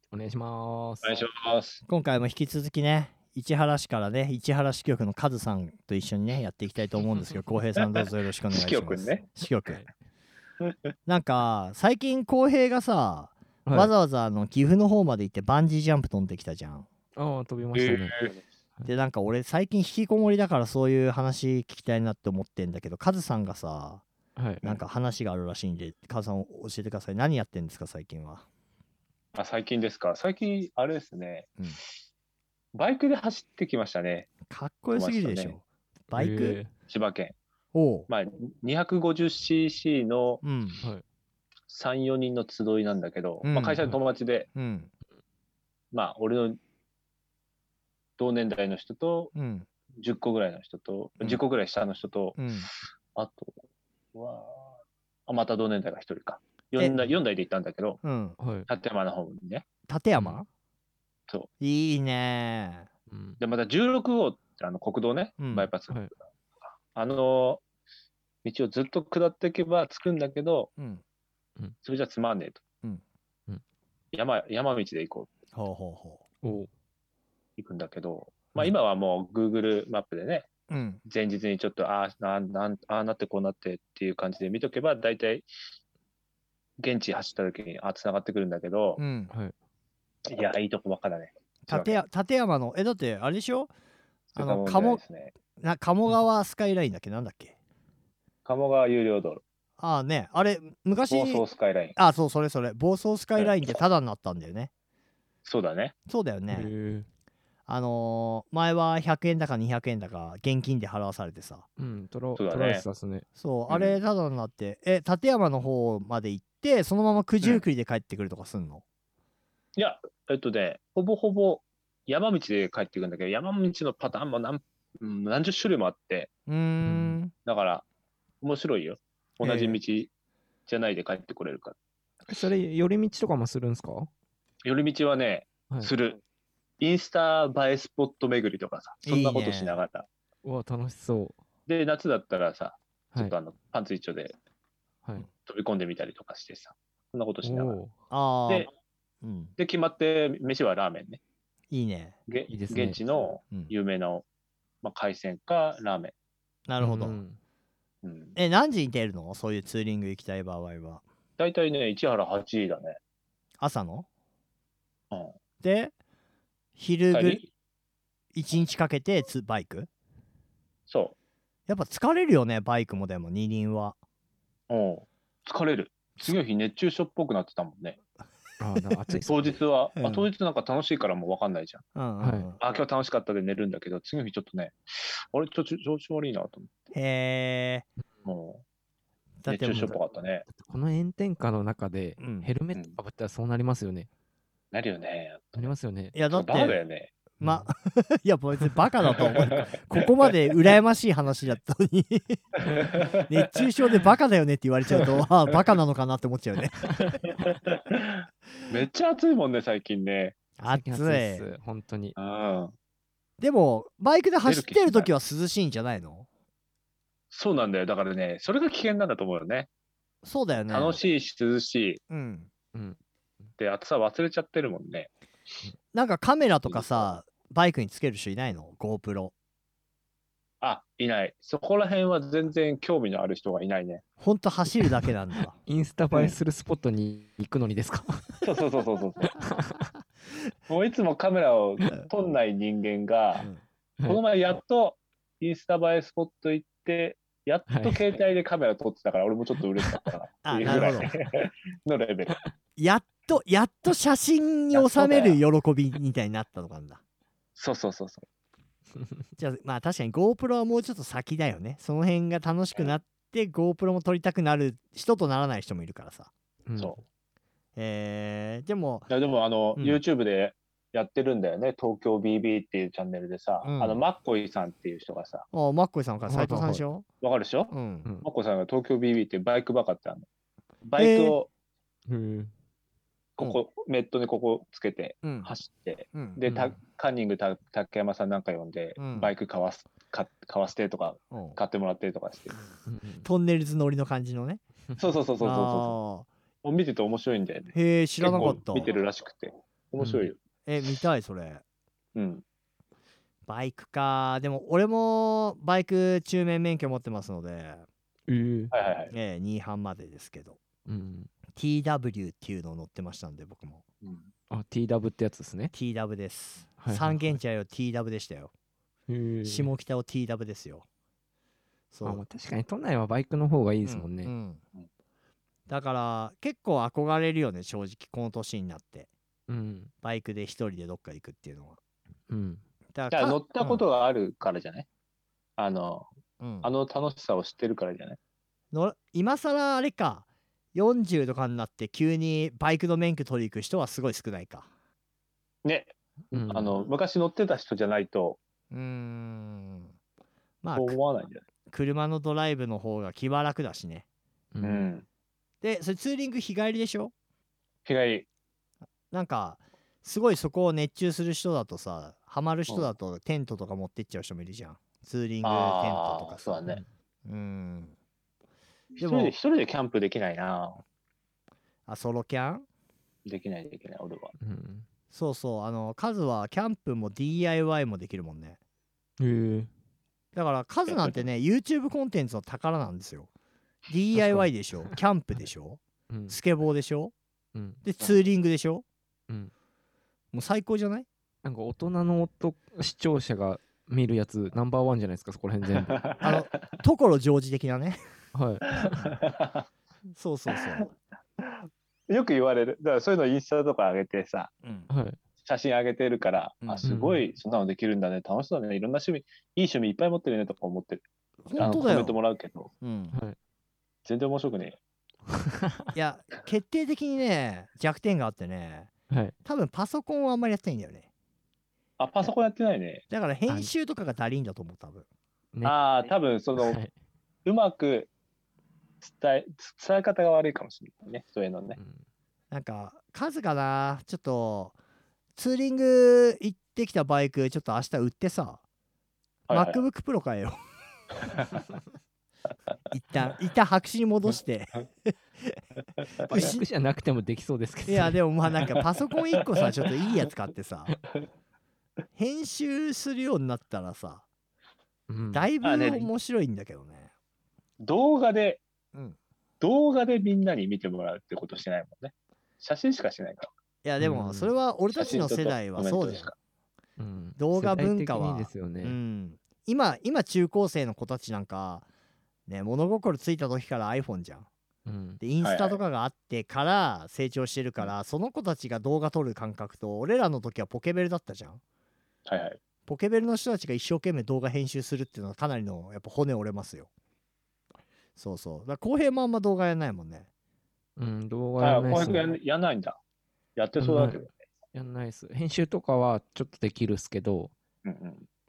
お願いしますお願いします。今回も引き続きね市原市からね市原支局のカズさんと一緒にねやっていきたいと思うん ですけど浩平さんどうぞよろしくお願いします支局ね支局はいなんか最近浩平がさ、はいわざわざあの岐阜の方まで行ってバンジージャンプ飛んできたじゃんああ飛びましたね、でなんか俺最近引きこもりだからそういう話聞きたいなって思ってんだけどカズさんがさはいなんか話があるらしいんでカズさん教えてください何やってんですか最近はあ最近ですか。最近、あれですね、うんバイクで走ってきましたね、かっこよすぎるでしょ、飛ばバイクえ千葉県。おう、まあ、250cc のうんーはい3、4人の集いなんだけど、うんまあ、会社の友達で、うんまあ、俺の同年代の人と、うん10個ぐらいの人と、うん10個ぐらい下の人と、うんあとは、あまた同年代が1人か。4台 ,4 台で行ったんだけど、うんはい、立山の方にね。立山そいいねうんう。で、また16号ってあの国道ね、うんバイパス。はいあの道をずっと下っていけば着くんだけど、うんそれじゃつまんねえと。うんうん山山道で行こう、ほうほうほおう行くんだけど、まあ、うん今はもう Google マップでね、ううん前日にちょっとああなんなんああなってこうなってっていう感じで見とけば、大体現地走った時にあつながってくるんだけどう、んはいいや、いいとこばっかだね。立や立山のえだってあれでしょあの鴨ですね。な鴨川スカイラインだっけなんだっけ鴨川有料道路、ああねあれ昔房総スカイライン。あそうそれそれ暴走スカイラインってタダになったんだよねそうだね。そうだよえねーあのー前は100円だか200円だか現金で払わされてさうんトラそうだねトライスですねそううんあれタダになって、え立山の方まで行ってそのまま九十九里で帰ってくるとかすんの、いや、えっとね、ほぼほぼ山道で帰っていくんだけど、山道のパターンも何うん何十種類もあって、うーんだから面白いよ。同えじえ道じゃないで帰ってこれるから。それ寄り道とかもするんですか、は寄り道はね、い、する。インスタ映えスポット巡りとかさ、そんなことしながら。うわ楽しそで、夏だったらさ、うちはょっいとあの、パンツ一丁ではい飛び込んでみたりとかしてさ、そんなことしながら。おああで、うん、で、決まって飯はラーメンね。いいね、げいいですね現地のうん、有名な、まあ、海鮮かラーメななるほど、ン。うん、え何時に出るのそういうツーリング行きたい場合は大体ね、市原8時だね。朝のうんで昼帰ぐり1日かけてつバイクそやっぱ疲れるよねバイクもでも二輪はう。うん。疲れる。次の日熱中症っぽくなってたもんね。あーな暑いっす 当日は、うんあ当日なんか楽しいからもう分かんないじゃん。うんうんはいうんあ、今日楽しかったで寝るんだけど、次の日ちょっとね、あれ、ちょっと調子悪いなとへえ思って。もう、だって熱中症っもぽかったね。この炎天下の中でう、うん、ヘルメットかぶったらそうなりますよね、なるよね。なりますよねいやだっバカだてよね。まあ いや別にバカだと思 うここまで羨ましい話だったのに 熱中症でバカだよねって言われちゃうとああバカなのかなって思っちゃう ね めっちゃ暑いもんね、最近ね。暑い本当にうん。でもバイクで走ってる時は涼しいんじゃないのそうなんだよ。だからね、それが危険なんだと思うよね。そうだよね楽しいし、涼しい。うんうんで、暑さ忘れちゃってるもんね。なんかカメラとかさバイクにつける人いないの GoPro あ、いない。そこら辺は全然興味のある人がいないね。ほんと走るだけなん だインスタ映えするスポットに行くのにですか、そうそうそう そうそうそう。もういつもカメラを撮んない人間が、この前やっとインスタ映えスポット行って、やっと携帯でカメラ撮ってたから、俺もちょっと嬉しかったなっていうぐ らあなるい のレベル。やっとやっと写真に収める喜びみたいになったのかんだそうそうそうそじゃあまあ確かに GoPro はもうちょっと先だよねその辺が楽しくなって GoPro も撮りたくなる人とならない人もいるからさうんう。そえー、でもういやでも、あの、うん YouTube でやってるんだよね、東京 BB っていうチャンネルでさ、うんあの、マッコイさんっていう人がさ、あマッコイさんから斎藤さんでしょ、わかるでしょ、うんうんマッコイさんが東京 BB っていうバイクバカってあるの。バイクをうんここ、ネットにここつけてうん走って、うんで、たうんカンニングた竹山さんなんか呼んで、うんバイク買わすか買わせてとかうん買ってもらってとかしてうんトンネルズ乗りの感じのねそうそうそうそうそうそあーもう見てて面白いんだよね。へえ、知らなかっ結た構。見てるらしくて。面白いよ。え、見たい、それ。うん。バイクか。でも、俺もバイク中免免許持ってますので、えーはいはいはい。ええ、2班までですけど。うん。 TW っていうのを乗ってましたんで、僕も。うんあ、TW ってやつですね。 TW です。はいはいはい三軒茶屋を TW でしたよ。へー下北を TW ですよ。そあまあ、確かに都内はバイクの方がいいいですもんね。うんだから結構憧れるよね正直この年になってうん。バイクで一人でどっか行くっていうのはうん。だじゃあ乗ったことがあるからじゃない、あの、うんうんあの楽しさを知ってるからじゃないの今更あれか40とかになって急にバイクの免許取り行く人はすごい少ないかね、うんあの、昔乗ってた人じゃないと、うーんまあそう思わないんじゃ車のドライブの方が気は楽だしねう。ない、うんん。でそれツーリング日帰りでしょ日帰り。なんかすごいそこを熱中する人だとさハマる人だとテントとか持ってっちゃう人もいるじゃんツーリングテントとあかあ、そうさだね。うん一で人もで、一人でキャンプできないな。あソロキャンできない、できない、俺は。うん。そうそうあのカズはキャンプも DIY もできるもんねへーだからカズなんて ね YouTube コンテンツの宝なんですよ DIY でし ょキャンプでしょうん。スケボーでしょうん。でツーリングでしょうん。もう最高じゃないなんか大人の男視聴者が見るやつナンバーワンじゃないですか、そこら辺 全部。あの 所ジョージ的なね はい。そうそうそう、よく言われる。だからそういうのインスタとか上げてさ、うん、はい。写真上げてるから、うんあ、すごい、そんなのできるんだね。楽しそうだね。いろんな趣味、いい趣味いっぱい持ってるねとか思ってる。あ本の当コだメよント、もらうけど、うん、はい。全然面白くねいや決定的にね弱点があってねはい。多分パソコンはあんまりやってないんだよねえ。あ、パソコンやってないね。だから編集とかが足りんだと思う多分ねああ、多分そのは、い。うまく伝え、伝え方が悪いかもしれないね。そういうのねう。んなんか数かなちょっとツーリング行ってきたバイクちょっと明日売ってさ、はいはい MacBookPro 買えよ一旦一旦白紙に戻してバイクじゃなくてもできそうですけど いね。やでもまあなんかパソコン1個さちょっといいやつ買ってさ編集するようになったらさうんだいぶあね面白いんだけどね動画で、うん動画でみんなに見てもらうってことしてないもんね。写真しかしてないから。いやでもそれは俺たちの世代はそうだでよすか。うん動画文化は世代的にですよね。うん、今今中高生の子たちなんかね物心ついた時から iPhone じゃんうん。でインスタとかがあってから成長してるから、その子たちが動画撮る感覚と俺らの時はポケベルだったじゃんはいはい。ポケベルの人たちが一生懸命動画編集するっていうのはかなりのやっぱ骨折れますよそうそうだから浩平もあんま動画やんないもんねうん、動画やあ、んないこっうすやねんやんないんだ。やってそうだけど。やんないっす。編集とかはちょっとできるっすけど、うん